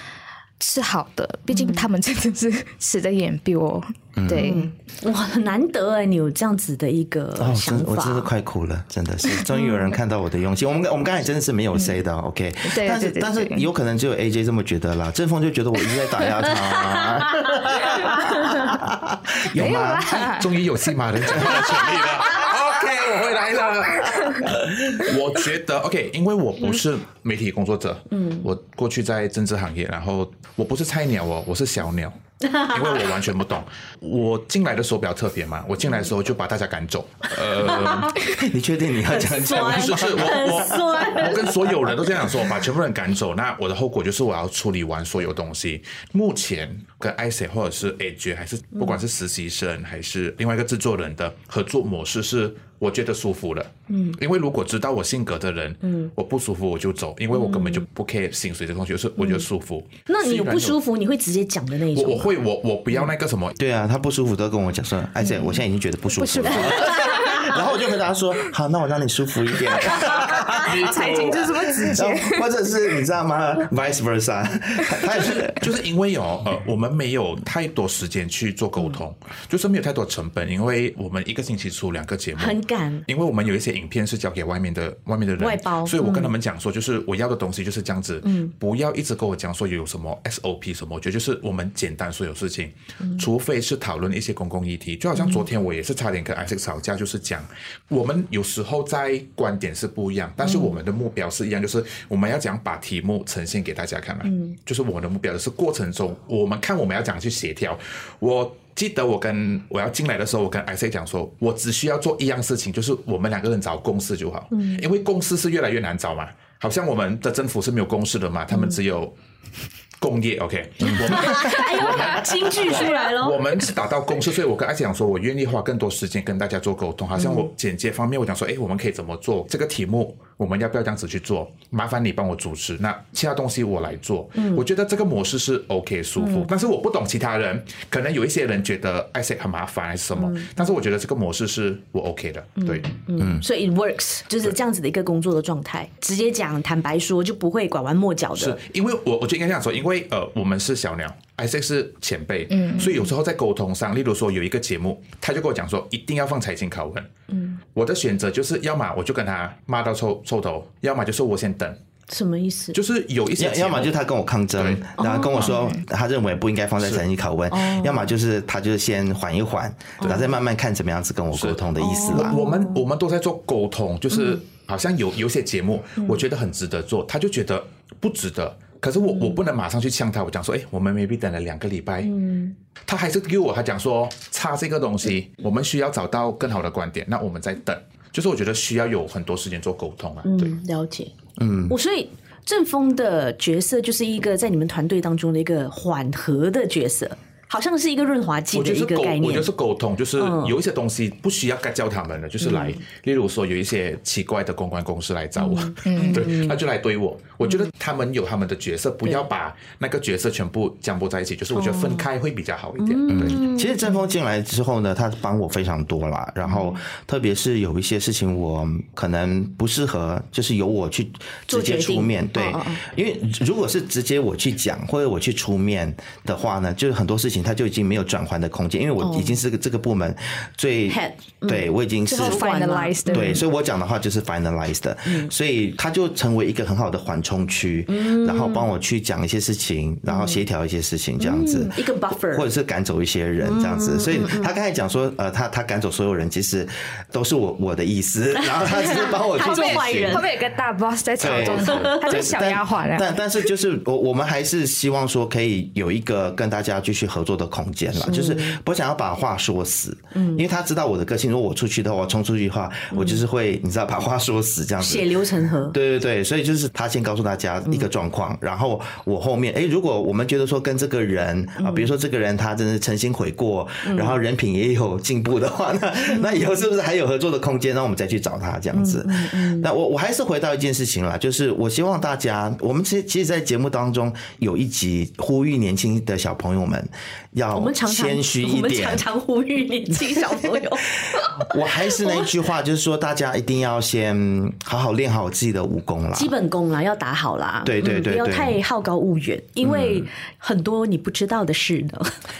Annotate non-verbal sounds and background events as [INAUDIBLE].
是好的，毕竟他们真的是 [LAUGHS] 死的眼比我、对，嗯哇，很难得哎，你有这样子的一个哦，我想真我真是法。快哭了，真的是，终于有人看到我的用心。我们我们刚才真的是没有 say 的哦，OK？嗯对但是对对但是对有可能只有 AJ 这么觉得啦，正峰就觉得我一直在打压 [LAUGHS] 他，有没有吗啦？， [LAUGHS] 终于有戏马人讲话的权利了。OK，我回来了。 [LAUGHS] 我觉得 OK，因为我不是媒体工作者，嗯，我过去在政治行业，然后我不是菜鸟哦，我是小 [LAUGHS] 鸟，因为我完全不懂。我进来的时候比较特别嘛，我进来的时候就把大家赶走，呃，你确定你要讲这样？酸是是，我我很酸我跟所有人都这样说，把全部人赶走，那我的后果就是我要处理完所有东西。目前跟 i c E 或者是 AJ 还是不管是实习生还是另外一个制作人的合作模式是。我觉得舒服了，嗯，因为如果知道我性格的人，嗯，我不舒服我就走，因为我根本就不 care 薪水这个东西，就是我觉得舒服。那你有不服？舒服，你会直接讲的那一我种我吗。会我我不要那个什么， [LAUGHS] 对啊，他不舒服都跟我讲说，哎姐，我现在已经觉得不舒服了。 [LAUGHS] 然后我就跟他说：“好，那我让你舒服一点。” [LAUGHS] 财经就是这么直接。然后或者是你知道吗？vice versa，他他也是就是因为有呃，我们没有太多时间去做沟通，就是没有太多成本，因为我们一个星期出两个节目，很赶因为我们有一些影片是交给外面的外面的人外包所以我跟他们讲说，就是我要的东西就是这样子，不要一直跟我讲说有什么 SOP 什么，我觉得就是我们简单所有事情，除非是讨论一些公共议题，就好像昨天我也是差点跟 Isaac 吵架，就是讲我们有时候在观点是不一样，但是我们的目标是一样，就是我们要讲把题目呈现给大家看嘛，就是我们的目标是过程中我们看我们要讲去协调，我。记得我跟我要进来的时候，我跟 IC 讲说，我只需要做一样事情，就是我们两个人找共识就好。嗯，因为共识是越来越难找嘛，好像我们的政府是没有共识的嘛，他们只有工业。OK，我们 [LAUGHS] 哎呦，京剧出来喽！我们是达到共识，所以我跟 IC 讲说，我愿意花更多时间跟大家做沟通。好像我简介方面，我讲说，哎，我们可以怎么做这个题目？我们要不要这样子去做？麻烦你帮我主持，那其他东西我来做。我觉得这个模式是 OK 舒服，但是我不懂其他人，可能有一些人觉得 IC 很麻烦还是什么，但是我觉得这个模式是我 OK 的，对。所以 it works 就是这样子的一个工作的状态，直接讲，坦白说就不会拐弯抹角是的。因为我我就应该这样说，因为呃，我们是小鸟，Isaac 是前辈，嗯，所以有时候在沟通上，例如说有一个节目，他就跟我讲说一定要放财经拷问，嗯，我的选择就是要么我就跟他骂到臭臭头，要么就是我先等，什么意思？就是有一些要要么节就目他跟我抗争，然后跟我哦说他认为不应该放在神医拷问，要么就是他就是先缓一缓，哦然后再慢慢看怎么样子跟我沟通的意思啦。我我们我们都在做沟通，就是好像有有些节目，我觉得很值得做，他就觉得不值得。可是我我不能马上去呛他，我讲说，哎，我们 maybe 等了两个礼拜，他还是给我，他讲说差这个东西，我们需要找到更好的观点，那我们再等。就是我觉得需要有很多时间做沟通啊，对，嗯，了解。嗯，我所以正峰的角色就是一个在你们团队当中的一个缓和的角色，好像是一个润滑剂我的觉得一是个沟，概我觉念得。是沟通，就是有一些东西不需要该教他们的，就是来，例如说有一些奇怪的公关公司来找我， [LAUGHS] 对，他就来怼我。我觉得他们有他们的角色，不要把那个角色全部僵驳在一起，就是我觉得分开会比较好一点。对，其实正峰进来之后呢，他帮我非常多啦。然后，嗯特别是有一些事情我可能不适合，就是由我去直接出面做对决定嗯嗯嗯，因为如果是直接我去讲或者我去出面的话呢，就是很多事情它就已经没有转换的空间，因为我已经是个这个部门最哦 Head，嗯对我已经是最后 finalized 的对，所以我讲的话就是 finalized，的、嗯所以它就成为一个很好的缓冲区，然后帮我去讲一些事情，然后协调一些事情，这样子。嗯一个 buffer 嗯或者是赶走一些人这样子，所以他刚才讲说，呃，他他赶走所有人，其实都是我我的意 [LAUGHS] 思，然后他只是帮我去他做执行坏 [LAUGHS] 人后面有个大 boss 在操纵 [LAUGHS] 他，对他就是小丫鬟但啊。但但是就是我我们还是希望说可以有一个跟大家继续合作的空间啦，就是不想要把话说死，嗯，因为他知道我的个性，如果我出去的话，我冲出去的话，我就是会你知道把话说死这样子血。流成河。对对对，所以就是他先告诉大家嗯一个状况，然后我后面，哎，如果我们觉得说跟这个人嗯啊，比如说这个人他真是诚心悔过，然后人品也有进步的话， [LAUGHS] 那那以后是不是还有合作的空间？那我们再去找他这样嗯子。那我我还是回到一件事情啦，就是我希望大家，我们其实其实，在节目当中有一集呼吁年轻的小朋友们要我们常常谦虚我一们点常，常呼吁年轻小朋 [LAUGHS] 友，我还是那一句话，就是说大家一定要先好好练好自己的武功啦。基本功啦要打好啦，对对嗯对不要对太好高骛远，因为嗯很多你不知道的事呢。